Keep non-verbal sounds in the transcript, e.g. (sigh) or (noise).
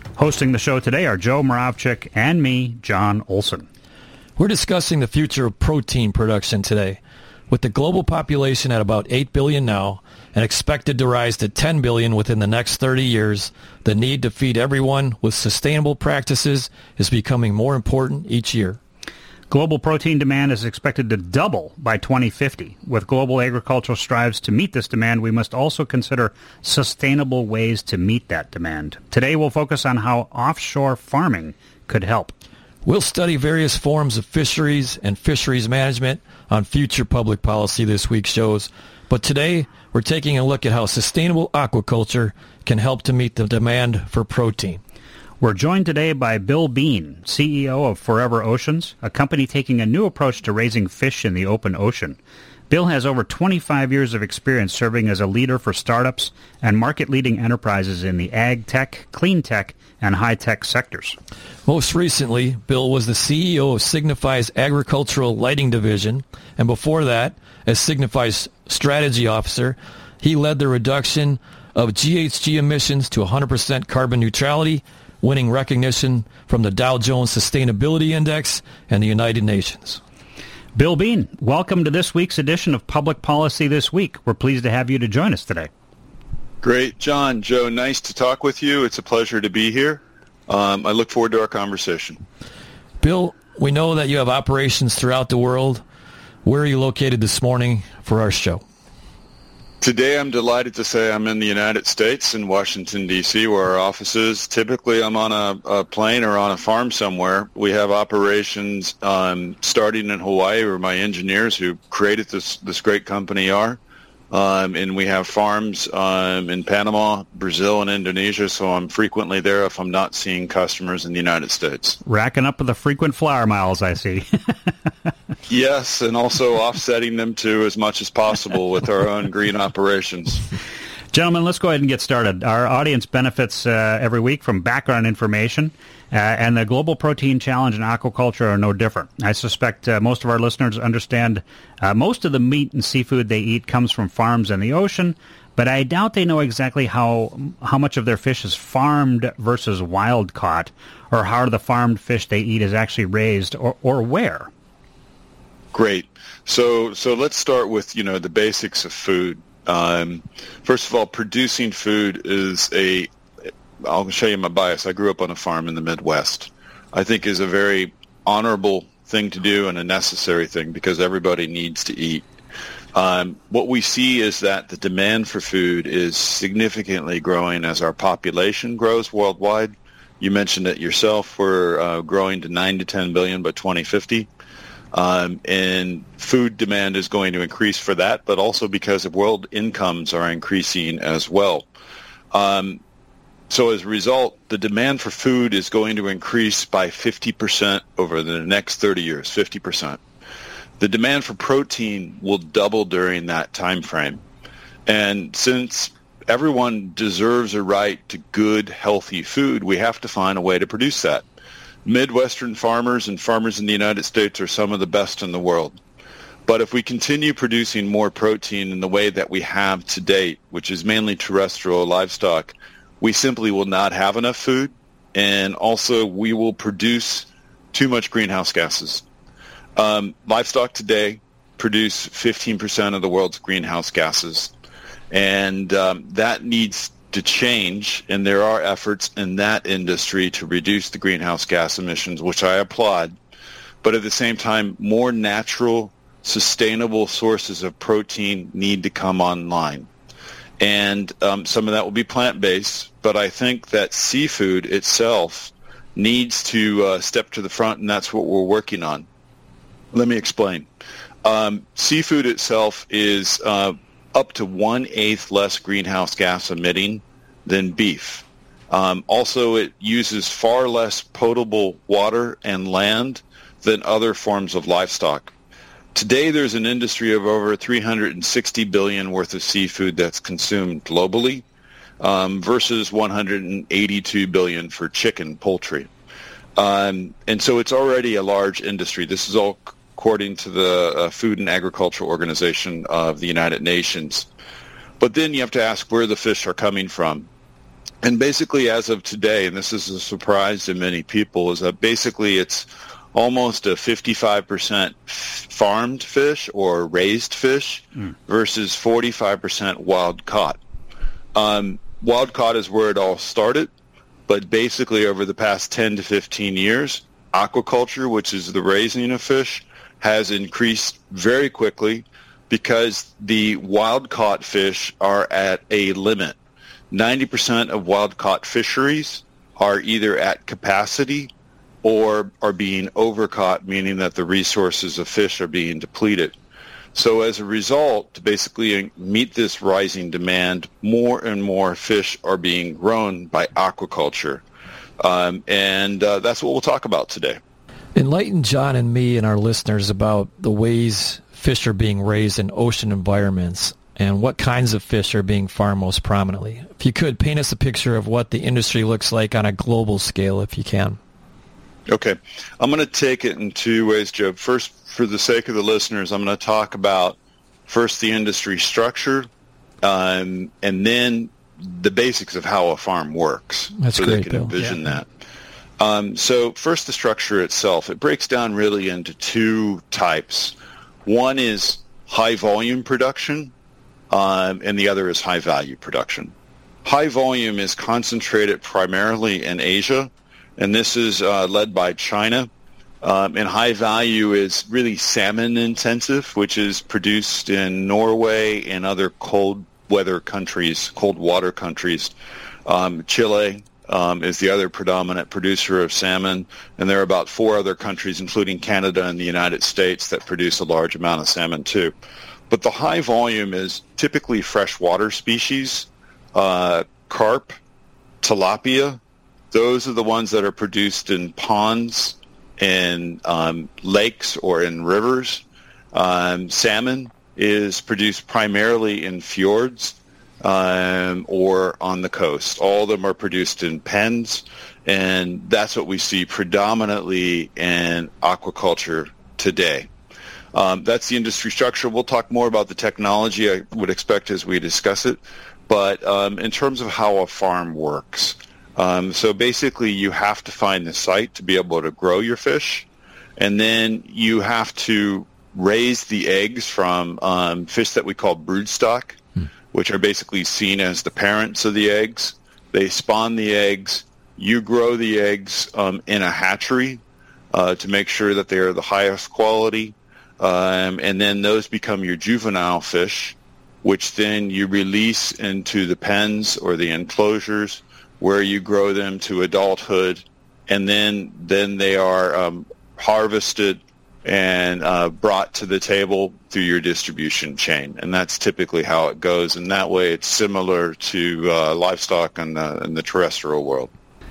Hosting the show today are Joe Moravchik and me, Jon Olson. We're discussing the future of protein production today. With the global population at about 8 billion now and expected to rise to 10 billion within the next 30 years, the need to feed everyone with sustainable practices is becoming more important each year. Global protein demand is expected to double by 2050. With global agricultural strives to meet this demand, we must also consider sustainable ways to meet that demand. Today we'll focus on how offshore farming could help. We'll study various forms of fisheries and fisheries management on future public policy this week shows, but today we're taking a look at how sustainable aquaculture can help to meet the demand for protein. We're joined today by Bill Bien, CEO of Forever Oceans, a company taking a new approach to raising fish in the open ocean. Bill has over 25 years of experience serving as a leader for startups and market-leading enterprises in the ag tech, clean tech, and high-tech sectors. Most recently, Bill was the CEO of Signify's Agricultural Lighting Division, and before that, as Signify's strategy officer, he led the reduction of GHG emissions to 100% carbon neutrality winning recognition from the Dow Jones Sustainability Index and the United Nations. Bill Bien, welcome to this week's edition of Public Policy This Week. We're pleased to have you to join us today. Great. Jon, Joe, nice to talk with you. It's a pleasure to be here. Um, I look forward to our conversation. Bill, we know that you have operations throughout the world. Where are you located this morning for our show? Today, I'm delighted to say I'm in the United States in Washington, D.C., where our office is. Typically, I'm on a, a plane or on a farm somewhere. We have operations um, starting in Hawaii, where my engineers who created this, this great company are. Um, and we have farms um, in Panama, Brazil, and Indonesia, so I'm frequently there if I'm not seeing customers in the United States. Racking up the frequent flyer miles, I see. (laughs) yes, and also (laughs) offsetting them too as much as possible with our own green operations. Gentlemen, let's go ahead and get started. Our audience benefits uh, every week from background information, uh, and the Global Protein Challenge and aquaculture are no different. I suspect uh, most of our listeners understand uh, most of the meat and seafood they eat comes from farms in the ocean, but I doubt they know exactly how how much of their fish is farmed versus wild caught, or how the farmed fish they eat is actually raised, or, or where. Great. So so let's start with you know the basics of food. Um, first of all, producing food is a. I'll show you my bias. I grew up on a farm in the Midwest. I think is a very honorable thing to do and a necessary thing because everybody needs to eat. Um, what we see is that the demand for food is significantly growing as our population grows worldwide. You mentioned it yourself. We're uh, growing to 9 to 10 billion by 2050. Um, and food demand is going to increase for that, but also because of world incomes are increasing as well. Um, so as a result, the demand for food is going to increase by 50% over the next 30 years, 50%. The demand for protein will double during that time frame. And since everyone deserves a right to good, healthy food, we have to find a way to produce that. Midwestern farmers and farmers in the United States are some of the best in the world. But if we continue producing more protein in the way that we have to date, which is mainly terrestrial livestock, we simply will not have enough food, and also we will produce too much greenhouse gases. Um, livestock today produce 15% of the world's greenhouse gases, and um, that needs to change, and there are efforts in that industry to reduce the greenhouse gas emissions, which I applaud. But at the same time, more natural, sustainable sources of protein need to come online. And um, some of that will be plant-based, but I think that seafood itself needs to uh, step to the front, and that's what we're working on. Let me explain. Um, seafood itself is uh, up to one-eighth less greenhouse gas emitting than beef. Um, also, it uses far less potable water and land than other forms of livestock. Today, there's an industry of over 360 billion worth of seafood that's consumed globally um, versus 182 billion for chicken, poultry. Um, and so it's already a large industry. This is all according to the uh, Food and Agriculture Organization of the United Nations. But then you have to ask where the fish are coming from. And basically, as of today, and this is a surprise to many people, is that basically it's almost a 55% farmed fish or raised fish mm. versus 45% wild caught. Um, wild caught is where it all started, but basically over the past 10 to 15 years, aquaculture, which is the raising of fish, has increased very quickly because the wild caught fish are at a limit. 90% of wild caught fisheries are either at capacity or are being overcaught, meaning that the resources of fish are being depleted. So as a result, to basically meet this rising demand, more and more fish are being grown by aquaculture. Um, and uh, that's what we'll talk about today. Enlighten John and me and our listeners about the ways fish are being raised in ocean environments and what kinds of fish are being farmed most prominently. If you could paint us a picture of what the industry looks like on a global scale, if you can. Okay. I'm going to take it in two ways, Joe. First, for the sake of the listeners, I'm going to talk about first the industry structure um, and then the basics of how a farm works That's so great, they can Bill. envision yeah. that. Um, so first, the structure itself. It breaks down really into two types. One is high volume production, um, and the other is high value production. High volume is concentrated primarily in Asia, and this is uh, led by China. Um, and high value is really salmon intensive, which is produced in Norway and other cold weather countries, cold water countries. Um, Chile, um, is the other predominant producer of salmon, and there are about four other countries, including Canada and the United States, that produce a large amount of salmon too. But the high volume is typically freshwater species, uh, carp, tilapia. Those are the ones that are produced in ponds, in um, lakes, or in rivers. Um, salmon is produced primarily in fjords um, or on the coast. All of them are produced in pens, and that's what we see predominantly in aquaculture today. Um, that's the industry structure. We'll talk more about the technology, I would expect, as we discuss it. But um, in terms of how a farm works, um, so basically you have to find the site to be able to grow your fish, and then you have to raise the eggs from um, fish that we call broodstock which are basically seen as the parents of the eggs. They spawn the eggs. You grow the eggs um, in a hatchery uh, to make sure that they are the highest quality. Um, and then those become your juvenile fish, which then you release into the pens or the enclosures where you grow them to adulthood. And then, then they are um, harvested and uh, brought to the table through your distribution chain. And that's typically how it goes. And that way it's similar to uh, livestock in the, in the terrestrial world.